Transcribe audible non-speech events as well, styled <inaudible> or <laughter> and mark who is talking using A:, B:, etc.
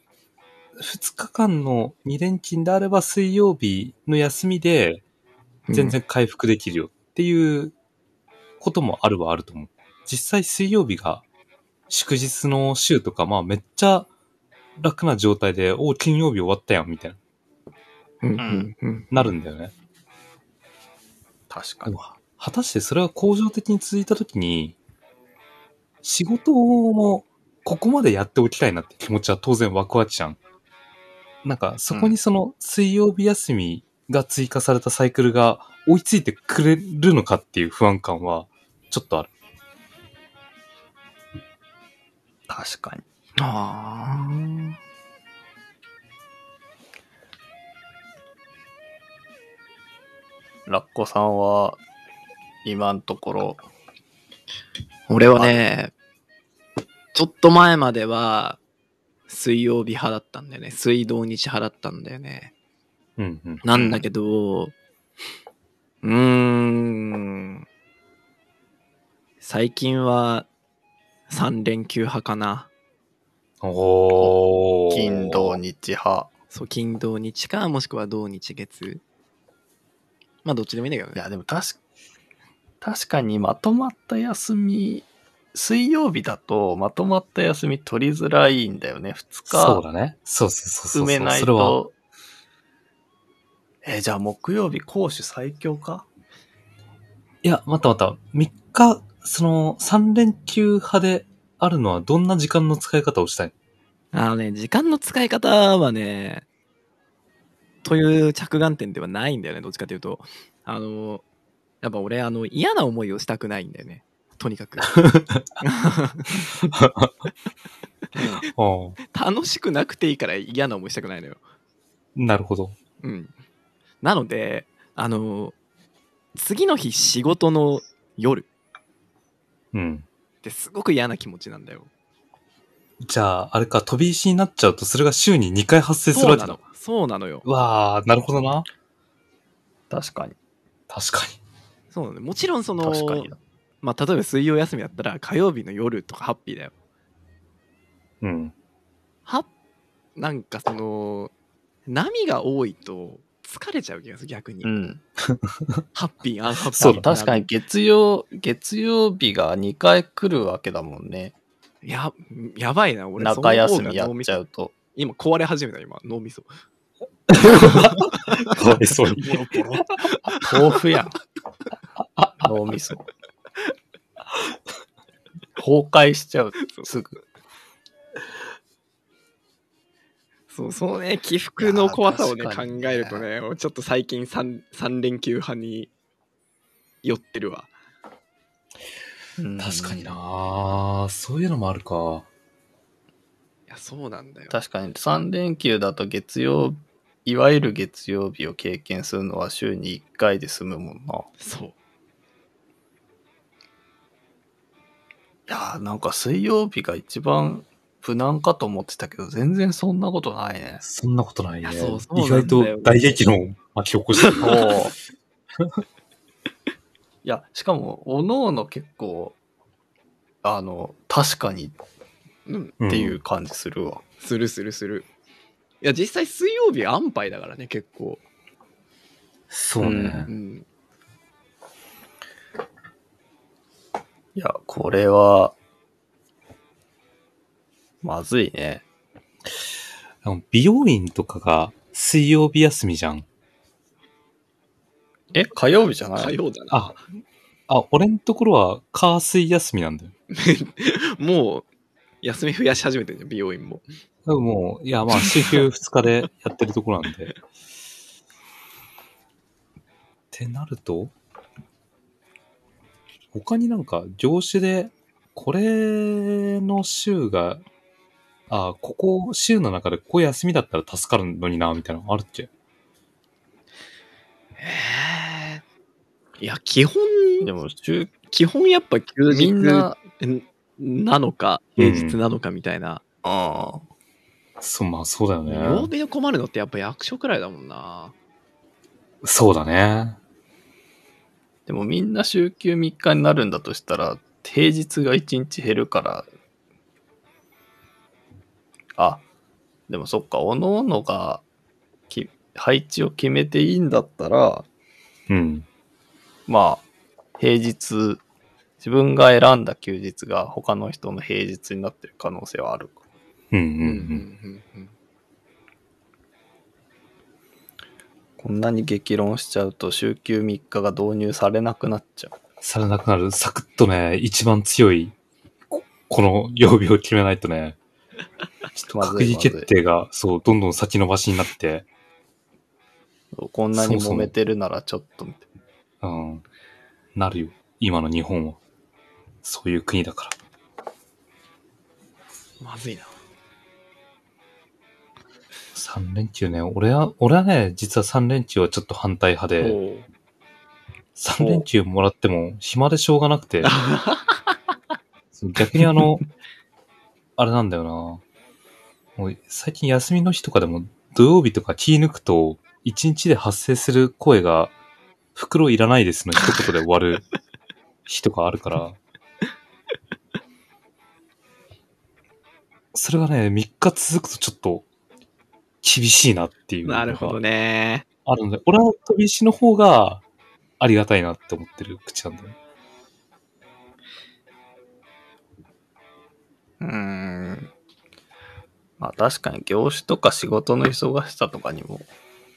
A: 2日間の2連勤であれば水曜日の休みで、全然回復できるよっていうこともあるはあると思う。実際水曜日が祝日の週とか、まあめっちゃ楽な状態で、おう金曜日終わったやんみたいな、
B: うん。うん。うん。
A: なるんだよね。
C: 確かに。
A: 果たしてそれが恒常的に続いた時に、仕事もここまでやっておきたいなって気持ちは当然ワクワクじゃん。なんかそこにその水曜日休みが追加されたサイクルが追いついてくれるのかっていう不安感はちょっとある。
C: 確かに。
B: ああ。
C: ラッコさんは、今のところ、
B: 俺はね、ちょっと前までは、水曜日派だったんだよね。水道日派だったんだよね。
A: うんうん。
B: なんだけど、うーん。最近は、3連休派かな。
A: おー。
C: 金、土、日派。
B: そう、金土日か、もしくは土日月。まあ、どっちでもいいんだけど
C: い
B: ね。
C: や、でも確か、確かにまとまった休み、水曜日だとまとまった休み取りづらいんだよね。
A: そう
C: 2
A: だね。そうそうそ
C: 日埋
A: うそう。
C: めない
A: それは、
C: と。えーじゃあ木曜日攻守最強か
A: いや、待った待った。3日、その、3連休派であるのはどんな時間の使い方をしたい
B: あのね、時間の使い方はね、という着眼点ではないんだよね、どっちかというと。あの、やっぱ俺、あの、嫌な思いをしたくないんだよね。とにか <laughs> く。
A: ああ、
B: 楽しくなくていいから嫌な思いしたくないのよ。
A: なるほど。
B: うん。なので、あの、次の日仕事の夜
A: うん。
B: ってすごく嫌な気持ちなんだよ。
A: じゃあ、あれか、飛び石になっちゃうと、それが週に2回発生する
B: そう
A: わ
B: な
A: けだ
B: の。。そうなのよ。
A: わあ、なるほどな。
C: 確かに。
A: 確か
B: そうなのよもちろんその、
C: 確かにな。
B: まあ、例えば水曜休みだったら火曜日の夜とかハッピーだよ。
A: に。うん。
B: はなんかその波が多いと疲れちゃう気がする逆に、
C: うん。
B: ハッピーアンハッピー
A: そうだ
C: 確か
B: に
C: に月曜、月曜日が2回来るわけだもんね。
B: ややばいな俺
C: 中休みや
B: その方が脳
C: っ
B: み
C: ち
B: そ
C: ゃうと。
B: 今壊れ始めた今脳み
C: <laughs>
B: そ
A: かわいそうに。
B: ボロボロ
C: 豆腐やん。 <laughs> 脳みそ。崩壊しちゃう、すぐ。
B: そうそうね起伏の怖さをね
C: いや
B: 考
C: ー
B: えるとね俺ちょっと最近 3, 三連休派に寄ってるわ
C: うん
A: 確かに。なそういうのもあるか。
B: いやそうなんだよ
C: 確かに。3連休だと月曜、いわゆる月曜日を経験するのは週に1回で済むもんな。
B: そう
C: いやーなんか水曜日が一番無難かと思ってたけど、全然そんなことないね。
A: そんなことないね。
B: いやそうそう
A: 意外
B: なんだよ
A: と大激怒を巻き起こしてる。
C: <laughs> おいや、しかも、おのおの結構、あの、確かに
B: うん
C: っていう感じするわ。
B: するするするいや実際水曜日安牌だからね結構
A: そうね
B: う。ん
C: いや、これは、まずいね。
A: あの美容院とかが水曜日休みじゃん。
C: え、火曜日じゃな
B: 火
C: い
B: 曜だな
A: あ、あ、俺のところは火水休みなんだよ。
B: もう休み増やし始めてるじゃん美容院も
A: 多分もう、いや、まあ、週休2日でやってるところなんで。ってなると、他になんか業種で、これの週が、あ、ここ、週の中でここ休みだったら助かるのにな、みたいなのあるっけ
B: へえいや基本
C: でも、週
B: 基本やっぱ休日
C: みんな、
B: なのか平日なのかみたいな、
C: ああ、
A: そう、まあ、そうだよ
B: 曜
A: ね。
B: 日で困るのってやっぱ役所くらいだもんな
A: そうだね。
C: でもみんな週休3日になるんだとしたら、平日が1日減るから、あ、でもそっか、おのおのがき配置を決めていいんだったら、
A: うん。
C: まあ、平日、自分が選んだ休日が他の人の平日になってる可能性はあるか。
A: うん、う、
B: うんうんうん
C: こんなに激論しちゃうと、週休3日が導入されなくなっちゃう。
A: うん。されなくなる。サクッとね、一番強い、ここの曜日を決めないとね。
C: ちょっ
A: 閣議決定が、そう、どんどん先延ばしになって、
C: こんなに揉めてるならちょっとみたいな
A: うん、なるよ。今の日本は。そういう国だか
B: まずいな
A: ら。3連休ね、俺は、俺はね、実は3連休はちょっと反対派で、
B: おう
A: 3連休もらっても暇でしょうがなくて、そう逆にあ
B: <laughs>
A: の、あれなんだよな。もう最近休みの日とかでも土曜日とか気抜くと、1日で発生する声が、袋いらないですの一言で終わ
B: <laughs>
A: る日とかあるから、それがね、3日続くとちょっと、厳しいなっていうのが
B: なるほどね
A: あるので、俺は飛び石の方がありがたいなって思ってる口なんだよね。
C: うーん。まあ確かに業種とか仕事の忙しさとかにも